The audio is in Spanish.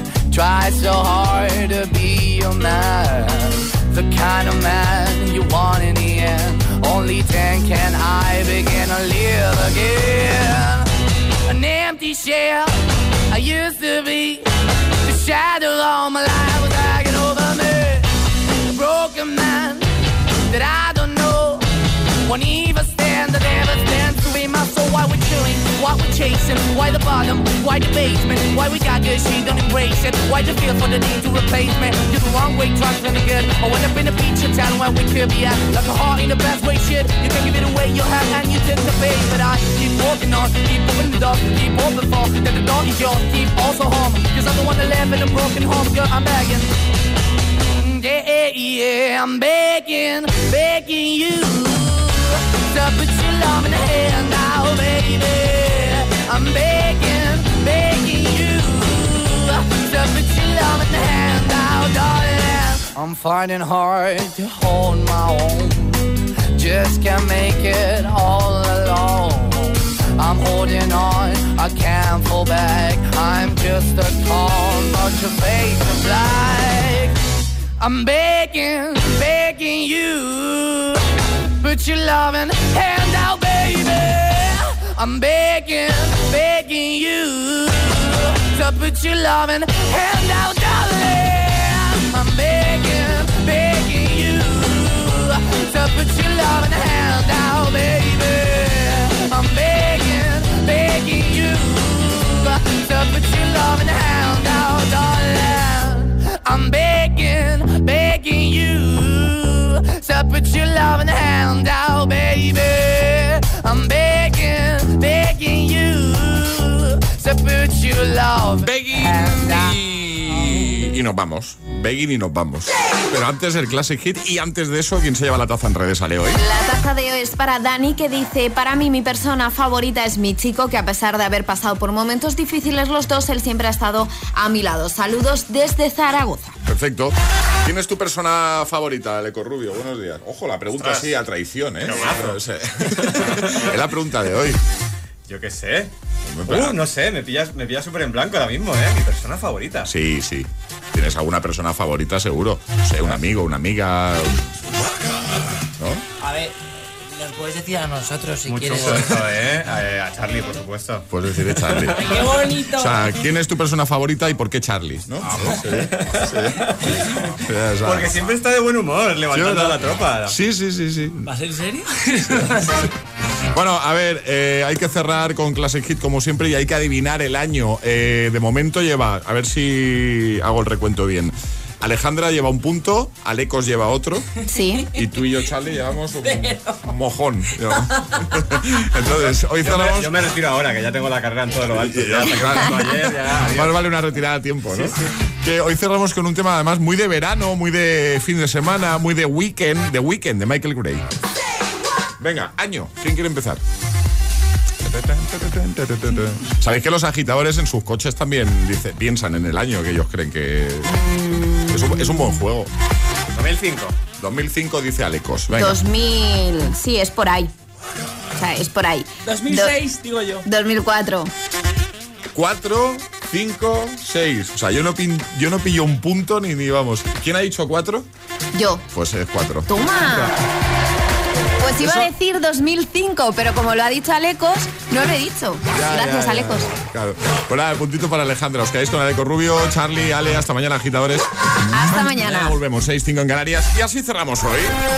Try so hard to be your man. The kind of man you want in the end. Only then can I begin to live again. An empty shell I used to be. The shadow all my life was hanging over me. A broken man that I don't know. Won't even stand, Why we're chilling, why we're chasing, why the bottom, why the basement, why we got good, she don't embrace it. Why the feel for the need to replace me? You're the wrong way, trying to good. I went up in a feature town where we could be at. Like a heart in the best way, shit. You can give it away, you have, and you tend to pay. But I keep walking on, keep moving the door, keep open for that the door is yours, keep also home. Cause I'm the one that live in a broken home, girl, I'm begging. Mm, yeah, yeah, the now, baby. I'm begging, begging you to put I'm finding hard to hold my own. Just can't make it all alone. I'm holding on, I can't fall back. I'm just a call, but your face is black. I'm begging, begging you. Put your loving hand out, baby. I'm begging, begging you to put your loving hand out, darling. I'm begging, begging you to put your loving hand out, baby. I'm begging, put your loving hand out, baby. I'm begging, begging you to put your love hand out. Y, nos vamos. Begging y nos vamos. Pero antes el Classic Hit y antes de eso, ¿quién se lleva la taza en redes? Sale hoy. La taza de hoy es para Dani que dice, para mí mi persona favorita es mi chico, que a pesar de haber pasado por momentos difíciles los dos, él siempre ha estado a mi lado. Saludos desde Zaragoza. Perfecto. ¿Quién es tu persona favorita, Leco Rubio? Buenos días. Ojo, la pregunta Ostras. sí a traición, ¿eh? Es la pregunta de hoy. Yo qué sé. Uh, no sé, me pillas, me pillas súper en blanco ahora mismo, ¿eh? Mi persona favorita. Sí, sí. ¿Tienes alguna persona favorita seguro? No sé, un amigo, una amiga. ¿No? A ver, nos puedes decir a nosotros si Mucho quieres. gusto, ¿eh? A, a Charlie, por supuesto. Puedes decir Charlie. ¡Qué bonito! O sea, ¿quién es tu persona favorita y por qué Charlie? ¿no? Sí, sí. Sí, o sea, Porque siempre está de buen humor, levantando ¿Sí a la tropa. Sí, sí, sí, sí. ¿Va a ser en serio? Bueno, a ver, eh, hay que cerrar con Classic Hit como siempre y hay que adivinar el año. Eh, de momento lleva, a ver si hago el recuento bien. Alejandra lleva un punto, Alecos lleva otro Sí. y tú y yo, Charlie, llevamos un mojón. Entonces, hoy Yo me, cerramos... yo me retiro ahora, que ya tengo la carrera en todo lo alto. Ya, Claro. ayer, ya. Más vale una retirada a tiempo, ¿no? Que hoy cerramos con un tema además muy de verano, muy de fin de semana, muy de weekend, de weekend de Michael Gray. Venga, año. ¿Quién quiere empezar? Sabéis que los agitadores en sus coches también dice, piensan en el año que ellos creen que es un, es un buen juego. 2005. 2005 dice Alecos. Venga. 2000, sí, es por ahí. O sea, es por ahí. 2006, digo yo. 2004. 4, 5, 6. O sea, yo no, pin- yo no pillo un punto ni, ni vamos. ¿Quién ha dicho 4? Yo. Pues es 4. Toma. Pues iba Eso- a decir 2005, pero como lo ha dicho Alecos, no lo he dicho. Gracias, Alecos. Claro. Pues nada, puntito para Alejandra. Os quedáis con Aleco Rubio, Charlie, Ale. Hasta mañana, agitadores. Hasta mañana. volvemos 6-5 en Canarias. Y así cerramos hoy.